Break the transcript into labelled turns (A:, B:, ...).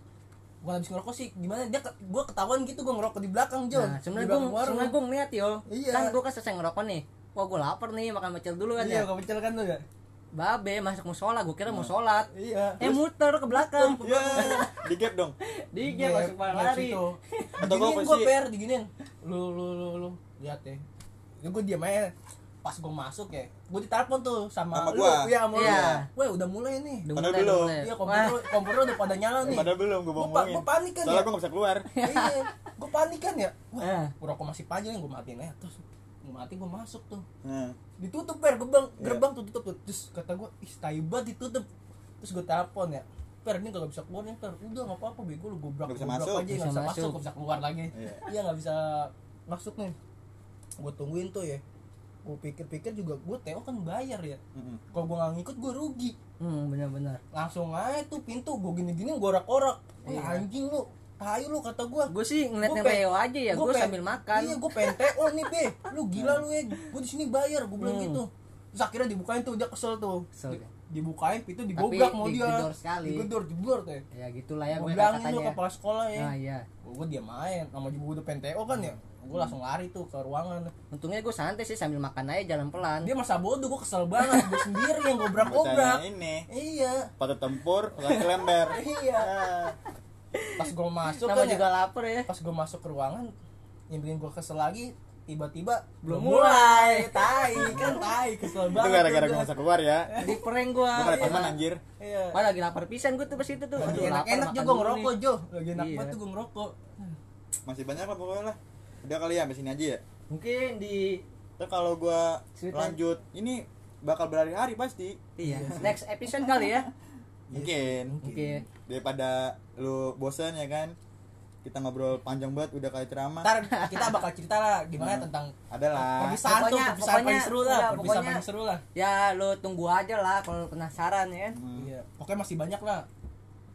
A: bukan habis ngerokok sih gimana? Dia gue ketahuan gitu gue ngerokok di belakang Jo.
B: Nah sebenarnya gue sebenarnya gue ngeliat yo
A: Iya.
B: kan gue kan selesai ngerokok nih. Wah gue lapar nih makan pecel dulu kan
A: iya
B: ya
A: gak pecel kan tuh ya
B: babe masuk musola gue kira mau sholat.
A: iya.
B: Eh muter ke belakang.
C: Ya di gap dong.
B: Dia masuk pada lari.
A: Atau gue
C: pasti-
A: per diginin lu lu lu lu. Lihat deh. Ya gue diam aja. Pas gue masuk ya gue ditelepon tuh sama,
C: Sama
A: lu.
C: gua.
A: iya sama
B: Iya.
A: lu weh udah mulai nih.
B: Udah
C: Padahal
B: mulai,
C: belum.
A: iya
B: Wah,
A: komputer komputer udah pada nyala nih.
C: Padahal belum gue ngomongin
A: gua panik kan
C: soalnya
A: ya?
C: gue gak bisa keluar.
A: Iya gue panik kan ya. Wah
B: Eh.
A: rokok masih panjang gue matiin aja terus. gue mati gue masuk tuh.
C: Nah.
A: Ditutup per. Gerbang
C: Iya.
A: gerbang tuh tutup tuh. Terus kata gue ih tai banget ditutup. Terus gue telepon ya per ini gak bisa keluar nih per. Udah nggak apa-apa bego lu gobrak
C: Nggak bisa
A: gobrak
C: masuk.
A: aja
B: Bisa
A: nggak bisa
B: masuk.
A: masuk. nggak bisa keluar lagi.
C: Iya.
A: iya nggak bisa masuk nih. Gue tungguin tuh ya. Gue pikir-pikir juga gue Teo kan bayar ya.
C: Mm-mm.
A: kalau gue nggak ngikut gue rugi.
B: Hmm benar-benar.
A: Langsung aja tuh pintu gue gini-gini gorak-gorak Wah,
B: Iya.
A: anjing lu tai lu kata gue
B: gue sih ngeliat
A: Gua
B: yang
A: pe-
B: Reo aja ya
A: Gua
B: gue
A: pe-
B: sambil makan.
A: Iya gue pengen TO nih pe lu gila lu ya. Gue di sini bayar gue bilang
B: Hmm.
A: gitu. Terus akhirnya dibukain tuh dia kesel tuh.
B: Kesel
A: Di-
B: dia.
A: dibukain pintu digobrak mau dia.
B: digedor sekali.
A: digedor jebur tuh
B: ya gitulah ya
A: gue bilangin lu
B: katanya
A: kepala sekolah ya.
B: Nah iya.
A: Gue diam main sama juga udah pengen TO kan ya? Gue langsung lari tuh ke ruangan.
B: Untungnya gue santai sih sambil makan aja jalan pelan.
A: Dia masa bodoh gue kesel banget. Gue sendiri yang gobrak gobrak
C: ini.
A: Iya.
C: Patut tempur lagi lember
A: iya.
C: Ah.
A: Pas gue masuk
B: nama
A: kan
B: juga
A: ya,
B: lapar ya.
A: pas gue masuk ke ruangan yang bikin gue kesel lagi tiba-tiba
B: Belum
A: mulai. tai kan tai kesel
C: itu
A: banget
C: gara-gara
A: tuh
C: gue
A: gua.
C: masa keluar ya.
B: Di prank gue
C: gue gak paman anjir.
A: Iya.
B: Wah lagi lapar pisan gue tuh pas itu tuh. Aduh,
A: enak-enak
B: makan
A: juga ngerokok. Jo. Lagi enak
B: Iya.
A: banget tuh gue ngerokok.
C: Masih banyak lah pokoknya lah. Udah kali ya sampai sini aja ya?
B: Mungkin di
C: Terus kalau gue lanjut ini bakal berhari-hari pasti.
B: Iya next episode kali ya.
C: Mungkin.
B: Mungkin.
C: Daripada lu bosan ya kan? Kita ngobrol panjang banget udah kayak ceramah.
A: Ntar kita bakal cerita lah gimana
C: Nah.
A: tentang
C: adalah
A: perpisahan tuh
B: Pokoknya-
A: perpisahan paling seru lah
B: udah,
A: perpisahan
B: pokoknya-
A: paling seru lah.
B: ya lo tunggu aja lah kalau penasaran ya kan?
C: Hmm.
A: iya pokoknya masih banyak lah.